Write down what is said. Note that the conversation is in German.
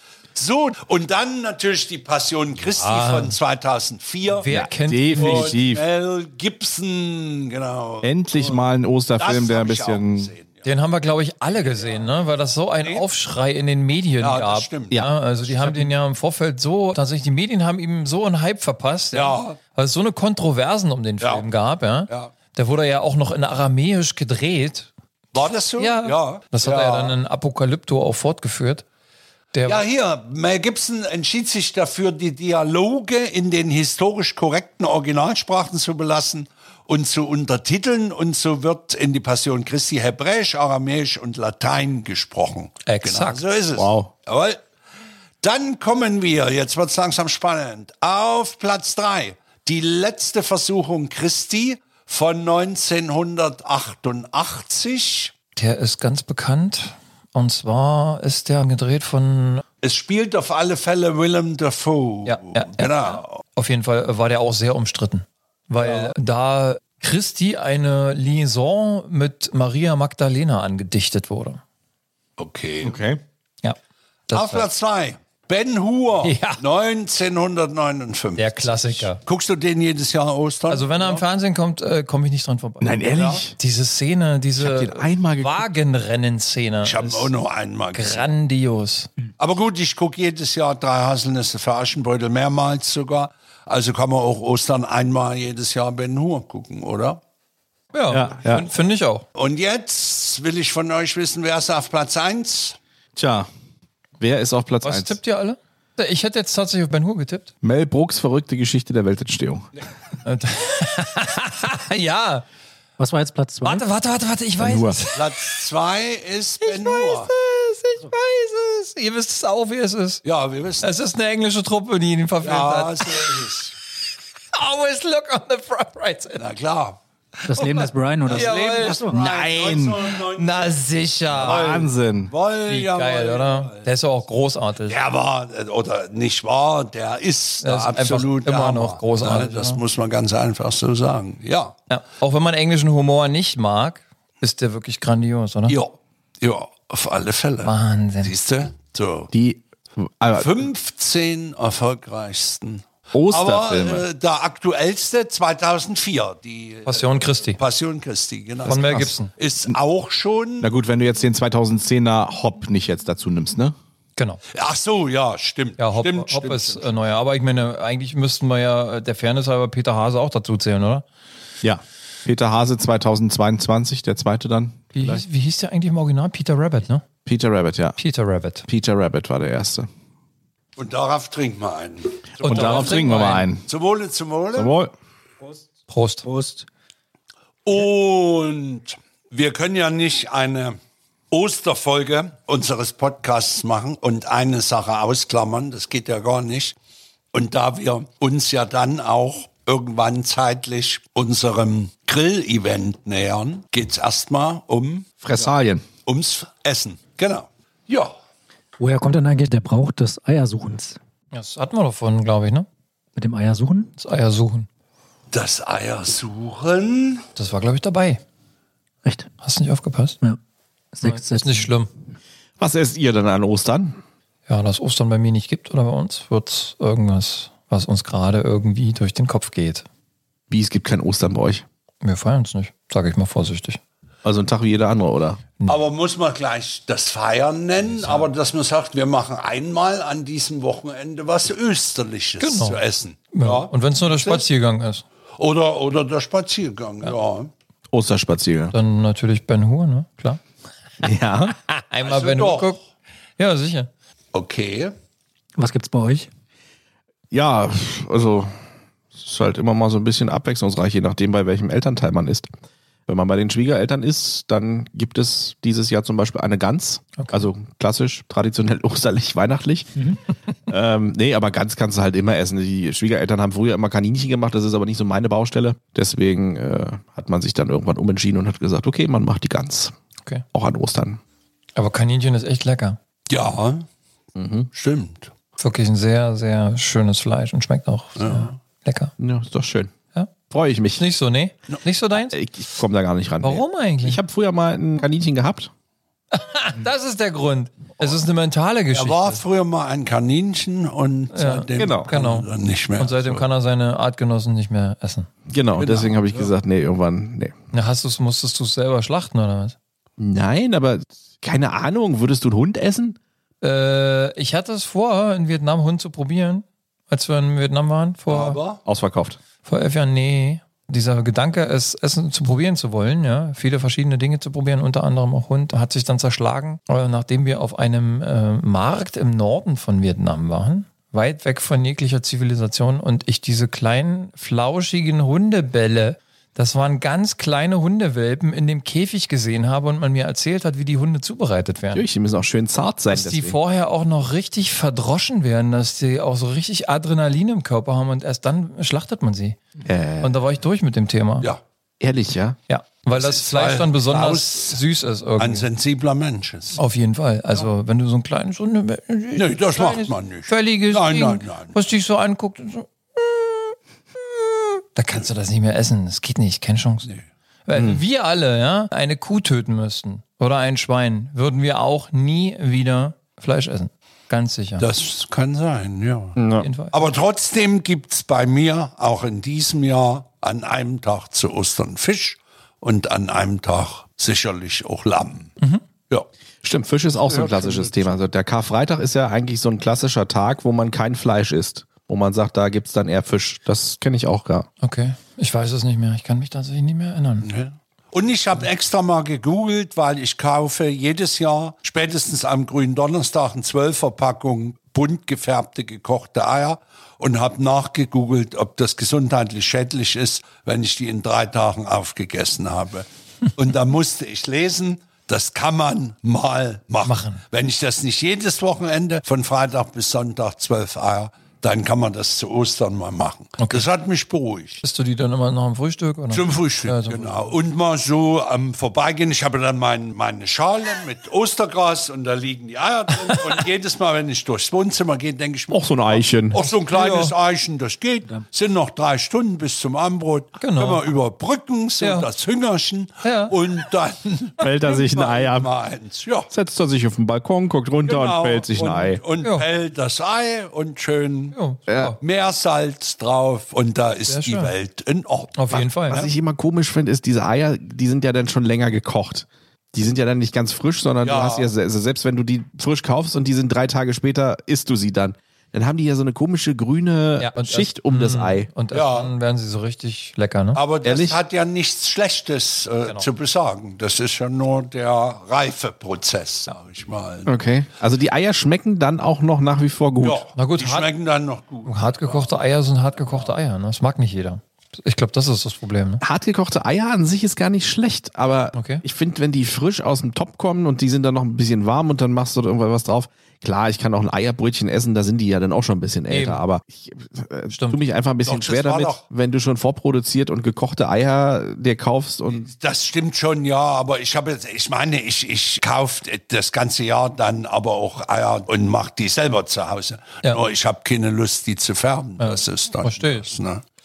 So, und dann natürlich die Passion Christi von 2004. Ah. Wer kennt und Definitiv. Mel Gibson, genau. Endlich mal ein Osterfilm, Das der hab ein ich auch bisschen. gesehen, ja. Den haben wir, glaube ich, alle gesehen, ne? weil das so ein Aufschrei in den Medien Ja, das gab. stimmt. Ja, also die haben den ja im Vorfeld so, tatsächlich, die Medien haben ihm so einen Hype verpasst, Ja. weil es so eine Kontroversen um den Ja. Film gab. Ja? Ja. Der wurde ja auch noch in Aramäisch gedreht. War das so? Das hat ja. er ja dann in Apokalypto auch fortgeführt. Der Ja, hier, Mel Gibson entschied sich dafür, die Dialoge in den historisch korrekten Originalsprachen zu belassen und zu untertiteln. Und so wird in die Passion Christi Hebräisch, Aramäisch und Latein gesprochen. Exakt. Genau, so ist es. Wow. Jawohl. Dann kommen wir, jetzt wird's langsam spannend, auf Platz drei. Die letzte Versuchung Christi von 1988. Der ist ganz bekannt. Und zwar ist der gedreht von, Es spielt auf alle Fälle Willem Dafoe. Ja, ja, ja. genau. auf jeden Fall war der auch sehr umstritten. Weil da Christi eine Liaison mit Maria Magdalena angedichtet wurde. Okay. Okay. Ja. Auf Platz 2, Ben Hur, Ja. 1959. der Klassiker. Guckst du den jedes Jahr Ostern? Also wenn er im Fernsehen kommt, äh, komme ich nicht dran vorbei. Nein, ehrlich? Diese Szene, diese den einmal geguckt. Wagenrennen-Szene ich habe ist auch nur einmal gesehen. grandios. Aber gut, ich gucke jedes Jahr drei Haselnüsse für Aschenbeutel, mehrmals sogar. Also kann man auch Ostern einmal jedes Jahr Ben Hur gucken, oder? Ja, ja. finde find ich auch. Und jetzt will ich von euch wissen, wer ist auf Platz 1? Tja. Wer ist auf Platz Was 1? tippt ihr alle? Ich hätte jetzt tatsächlich auf Ben Hur getippt. Mel Brooks verrückte Geschichte der Weltentstehung. ja. Was war jetzt Platz 2? Warte, warte, warte, warte, ich weiß Hur. es. Platz 2 ist Ben Hur. es, ich weiß es. Ihr wisst es auch, wie es ist. Ja, wir wissen. Es ist eine englische Truppe, die ihn verfilmt Ja, hat. so ist es. Always look on the front right side. Na klar. Das Leben des Brian oder Ja. so. Jawohl. des Brian, Nein. 1990. Na sicher. Wahnsinn. Voll, Wie jawohl. geil, oder? Der ist ja auch großartig. Der war, äh, oder nicht war, der ist, Der der ist einfach absolut immer Hammer. noch großartig, ne? Ja, Das ja. muss man ganz einfach so sagen. Ja, Ja. Auch wenn man englischen Humor nicht mag, ist der wirklich grandios, oder? ja, ja, auf alle Fälle. Wahnsinn. Siehst du? So. Die Die äh, 15 erfolgreichsten. Osterfilme. Aber äh, der aktuellste 2004, die äh, Passion Christi. Passion Christi, genau. Von Mel Gibson. Ist auch schon. na gut, wenn du jetzt den 2010er Hop nicht jetzt dazu nimmst, ne? Genau. Ach so, ja, stimmt. Ja, Hop, stimmt, Hop stimmt, ist stimmt. äh, neuer. Aber ich meine, eigentlich müssten wir ja äh, der Fairness halber Peter Hase auch dazu zählen, oder? Ja. Peter Hase 2022, der zweite dann. Wie hieß, wie hieß der eigentlich im Original? Peter Rabbit, ne? Peter Rabbit, ja. Peter Rabbit. Peter Rabbit war der erste. Und darauf trinken wir einen. Und, Darauf trinken wir mal einen. Zum Wohle, zum Wohle. Jawohl. Prost. Prost. Und wir können ja nicht eine Osterfolge unseres Podcasts machen und eine Sache ausklammern. Das geht ja gar nicht. Und da wir uns ja dann auch irgendwann zeitlich unserem Grill-Event nähern, geht es erstmal um, Fressalien. ums Essen. Genau. Ja. Woher kommt denn eigentlich der Brauch des Eiersuchens? Das hatten wir doch vorhin, glaube ich, ne? Mit dem Eiersuchen? Das Eiersuchen. Das Eiersuchen. Das war, glaube ich, dabei. Echt? Hast du nicht aufgepasst? Ja. Sechs, Ist sechs. nicht schlimm. Was esst ihr denn an Ostern? Ja, dass Ostern bei mir nicht gibt oder bei uns, wird's irgendwas, was uns gerade irgendwie durch den Kopf geht. Wie, es gibt kein Ostern bei euch. Wir feiern es nicht, sage ich mal vorsichtig. Also ein Tag wie jeder andere, oder? Hm. Aber muss man gleich das Feiern nennen, aber dass man sagt, wir machen einmal an diesem Wochenende was Österliches Genau. zu essen. Ja. Und wenn es nur der Spaziergang ist. Oder, oder der Spaziergang, ja. Osterspaziergang. Dann natürlich Ben Hur, ne? Klar. Ja. Einmal Also Ben Hur doch. gucken. Ja, sicher. Okay. Was gibt's bei euch? Ja, also es ist halt immer mal so ein bisschen abwechslungsreich, je nachdem, bei welchem Elternteil man ist. Wenn man bei den Schwiegereltern ist, dann gibt es dieses Jahr zum Beispiel eine Gans. Also klassisch, traditionell osterlich, weihnachtlich. Mhm. ähm, nee, aber Gans kannst du halt immer essen. Die Schwiegereltern haben früher immer Kaninchen gemacht, das ist aber nicht so meine Baustelle. Deswegen äh, hat man sich dann irgendwann umentschieden und hat gesagt, okay, man macht die Gans. Okay. Auch an Ostern. Aber Kaninchen ist echt lecker. Ja, Mhm. stimmt. Wirklich ein sehr, sehr schönes Fleisch und schmeckt auch sehr lecker. Ja, ist doch schön. Ja. Freue ich mich. Ist nicht so, nee? Nicht so deins? Ich, ich komme da gar nicht ran. Warum eigentlich? Ich habe früher mal ein Kaninchen gehabt. das ist der Grund. Es ist eine mentale Er Geschichte. war früher mal ein Kaninchen und seitdem genau. kann er Genau. dann nicht mehr. Und seitdem kann er seine Artgenossen nicht mehr essen. Genau, deswegen habe ich gesagt, nee, irgendwann, nee. Na, hast du's, musstest du es selber schlachten oder was? Nein, aber keine Ahnung, würdest du einen Hund essen? Äh, ich hatte es vor, in Vietnam Hund zu probieren, als wir in Vietnam waren, vor, Aber Ausverkauft. vor elf Jahren. Nee. Dieser Gedanke, es Essen zu probieren zu wollen, ja, viele verschiedene Dinge zu probieren, unter anderem auch Hund, hat sich dann zerschlagen, äh, nachdem wir auf einem äh, Markt im Norden von Vietnam waren, weit weg von jeglicher Zivilisation und ich diese kleinen, flauschigen Hundebälle, das waren ganz kleine Hundewelpen, in dem Käfig gesehen habe und man mir erzählt hat, wie die Hunde zubereitet werden. Natürlich, die müssen auch schön zart sein. Dass die deswegen. vorher auch noch richtig verdroschen werden, dass die auch so richtig Adrenalin im Körper haben und erst dann schlachtet man sie. Äh. Und da war ich durch mit dem Thema. ja, Ehrlich, ja? Ja, weil das, ist Fleisch halt dann besonders raus- süß ist ein irgendwie. sensibler Mensch ist. Auf jeden Fall. Also wenn du so einen kleinen so eine, Nee, das macht man nicht. völliges Nein, Ding, nein, nein. was dich so anguckt und so. Da kannst du das nicht mehr essen. Das geht nicht. Keine Chance. Wenn wir alle ja, eine Kuh töten müssten oder ein Schwein, würden wir auch nie wieder Fleisch essen. Ganz sicher. Das kann sein, ja. Auf jeden Fall. Aber trotzdem gibt es bei mir auch in diesem Jahr an einem Tag zu Ostern Fisch und an einem Tag sicherlich auch Lamm. Mhm. Ja. Stimmt, Fisch ist auch so ein klassisches Thema. Also der Karfreitag ist ja eigentlich so ein klassischer Tag, wo man kein Fleisch isst. Wo man sagt, da gibt es dann eher Fisch. Das kenne ich auch gar. Okay, ich weiß es nicht mehr. Ich kann mich tatsächlich nicht mehr erinnern. Und ich habe extra mal gegoogelt, weil ich kaufe jedes Jahr spätestens am grünen Donnerstag eine Zwölferpackung bunt gefärbte gekochte Eier und habe nachgegoogelt, ob das gesundheitlich schädlich ist, wenn ich die in drei Tagen aufgegessen habe. Und da musste ich lesen, das kann man mal machen. Machen. Wenn ich das nicht jedes Wochenende von Freitag bis Sonntag zwölf Eier, dann kann man das zu Ostern mal machen. Das hat mich beruhigt. Isst du die dann immer nach dem Frühstück? Oder? Zum Frühstück, Ja, zum genau. Und mal so am Vorbeigehen. Ich habe dann mein, meine Schale mit Ostergras und da liegen die Eier drin. Und jedes Mal, wenn ich durchs Wohnzimmer gehe, denke ich mir, Auch so ein Eichen. auch so ein kleines Eichen, das geht. Sind noch drei Stunden bis zum Abendbrot. Genau. Können wir überbrücken, so Ja. das Hüngerchen. Ja. Und dann Fällt er sich ein Ei ab. mal eins. Ja. Setzt er sich auf den Balkon, guckt runter Genau. und fällt sich ein und, Ei. Und Ja. pellt das Ei und schön Ja, super. Meersalz drauf. Und da ist die schön. Welt in Ordnung. Auf jeden Fall. ne? Was Ja. ich immer komisch finde, ist, diese Eier, die sind ja dann schon länger gekocht. Die sind ja dann nicht ganz frisch, sondern du Ja. hast ja, se- also selbst wenn du die frisch kaufst und die sind drei Tage später, isst du sie dann. Dann haben die ja so eine komische grüne Ja, und Schicht um das Ei. Und erst Ja. dann werden sie so richtig lecker, ne? Aber das Ehrlich? hat ja nichts Schlechtes äh, Genau. zu besagen. Das ist ja nur der Reifeprozess, sag ich mal. Okay. Also die Eier schmecken dann auch noch nach wie vor gut. Ja, Na gut, die hart- schmecken dann noch gut. Hartgekochte Eier sind hartgekochte Eier, ne? Das mag nicht jeder. Ich glaube, das ist das Problem, ne? Hartgekochte Eier an sich ist gar nicht schlecht, aber Okay. ich finde, wenn die frisch aus dem Topf kommen und die sind dann noch ein bisschen warm und dann machst du da irgendwas was drauf. Klar, ich kann auch ein Eierbrötchen essen, da sind die ja dann auch schon ein bisschen älter, Eben. aber ich äh, Stimmt. tue mich einfach ein bisschen Doch, das schwer war damit, doch- wenn du schon vorproduziert und gekochte Eier dir kaufst und Das stimmt schon, ja, aber ich habe jetzt, ich meine, ich, ich kaufe das ganze Jahr dann aber auch Eier und mache die selber zu Hause. Ja. Nur ich habe keine Lust, die zu färben. Das ist dann. Verstehe das, ne?